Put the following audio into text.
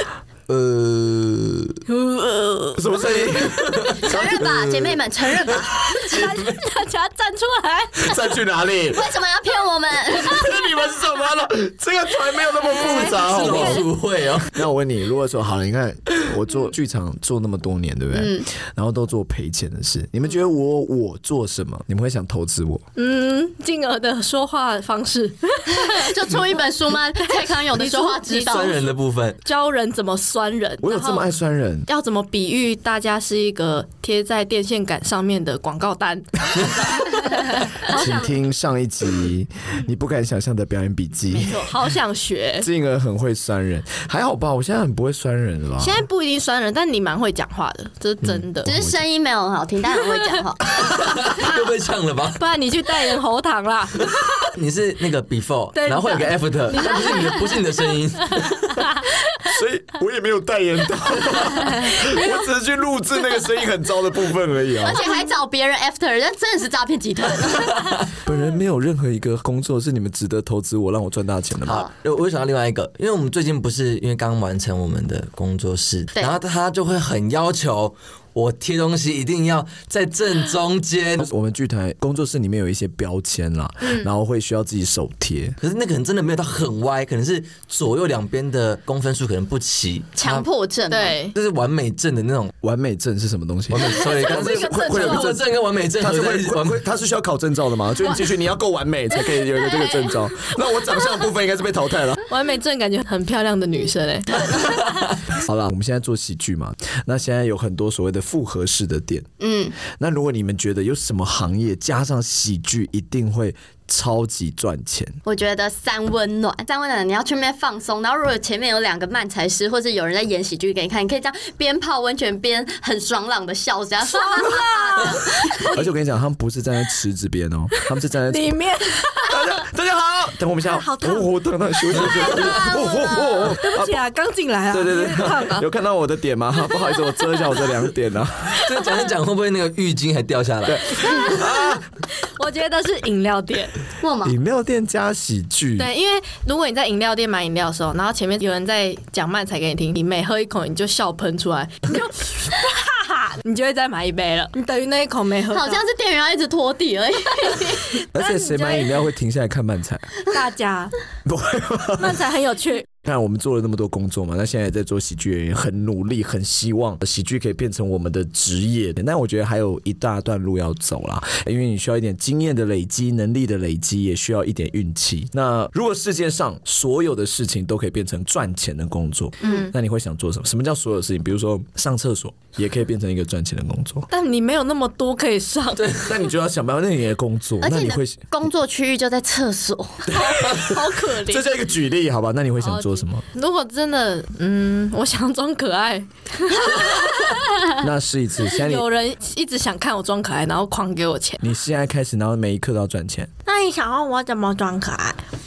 呃，呃什么声 音？承认吧，姐妹们，承认吧，大家站出来！站去哪里？为 什么要骗我 们？骗你们是什么了？这个团没有那么复杂， 好是不好老？鼠会哦，那我问你，如果说好了，你看我做剧场做那么多年，对不对？嗯然后都做赔钱的事，你们觉得我我做什么？你们会想投资我？嗯，静儿的说话方式，就出一本书 吗？蔡康永的说话指导酸人的部分，教人怎么酸人。我有这么爱？酸人？要怎么比喻大家是一个贴在电线杆上面的广告单？嗯请听上一集你不敢想象的表演笔没记。错，好想学。进而很会酸人，还好吧？我现在很不会酸人了吧？现在不一定酸人，但你蛮会讲话的，这是真的。只是声音没有很好听，但很会讲话。又被呛了吧？不然你去代言喉糖啦。你是那个 before，对然后会有个 after，但不是你的，不是你的声音，所以我也没有代言 到，我只是去录制那个声音很糟的部分而已啊而。且还找别人 after，那真的是诈骗集 团。本人没有任何一个工作是你们值得投资我让我赚大钱的吗？好，我我又想到另外一个，因为我们最近不是因为刚完成我们的工作室，对然后他就会很要求我贴东西一定要在正中 间。我们剧团工作室里面有一些标签啦，然后会需要自己手贴。可是那个人真的没有到很歪，可能是左右两边的公分数可能不齐，强迫症，，啊对，就是完美正的 那种。完美证是什么东西？完美，sorry，刚刚这是个会会有强迫证，症跟完美症他合是在会一起，会完美 会，他是需要考证照的吗？就你继续，你要够完美才可以有一个这个证照。那我长相的部分应该是被淘汰了。完美症感觉很漂亮的女生哎、好了，我们现在做喜剧嘛，那现在有很多所谓的复合式的店。嗯，那如果你们觉得有什么行业加上喜剧一定会超级赚钱？我觉得三温暖，三温暖你要去那边放松，然后如果前面有两个慢才师，或者有人在演喜剧给你看，你可以这样边泡温泉边很爽朗的笑 着，爽朗，而且我跟你讲，他们不是站在池子边哦，他们是站在 里面大家大家好，等我们一下，好烫哦，我等等休息休息，哦哦哦，对不起啊，刚进来啊，对对 有点烫 对，啊。有看到我的点吗？不好意思，我遮一下我这两点啊。这讲一讲会不会那个浴巾还掉下来？我觉得是饮料店，嗯莫嘛，饮料店加喜剧，对，因为如果你在饮料店买饮料的时候，然后前面有人在讲慢才给你听，你每喝一口你就笑喷出 来，你就哈哈，你就会再买一杯了，你等于那一口没喝到， 好像是店员要一直拖地而已。而且谁买饮料会停下来看漫才？啊大家 不会吧？慢才很有趣，，当然，我们做了那么多工作嘛，那现在也在做喜剧演员，很努力，很希望喜剧可以变成我们的职业。但我觉得还有一大段路要走啦，因为你需要一点经验的累积、能力的累积，也需要一点运气。那如果世界上所有的事情都可以变成赚钱的工作，嗯，那你会想做什么？什么叫所有事情？比如说上厕所也可以变成一个赚钱的工作但你没有那么多可以上，对，那你就要想办法，那你的工作，而那且你你会。的工作区域就在厕 所，好可这怜。叫一个举例，好吧？那你会想做什么？如果真的，嗯，我想装可爱，那试一次。现在你有人一直想看我装可爱，然后狂给我钱。你现在开始，然后每一刻都要赚钱，那你想要我怎么装可爱？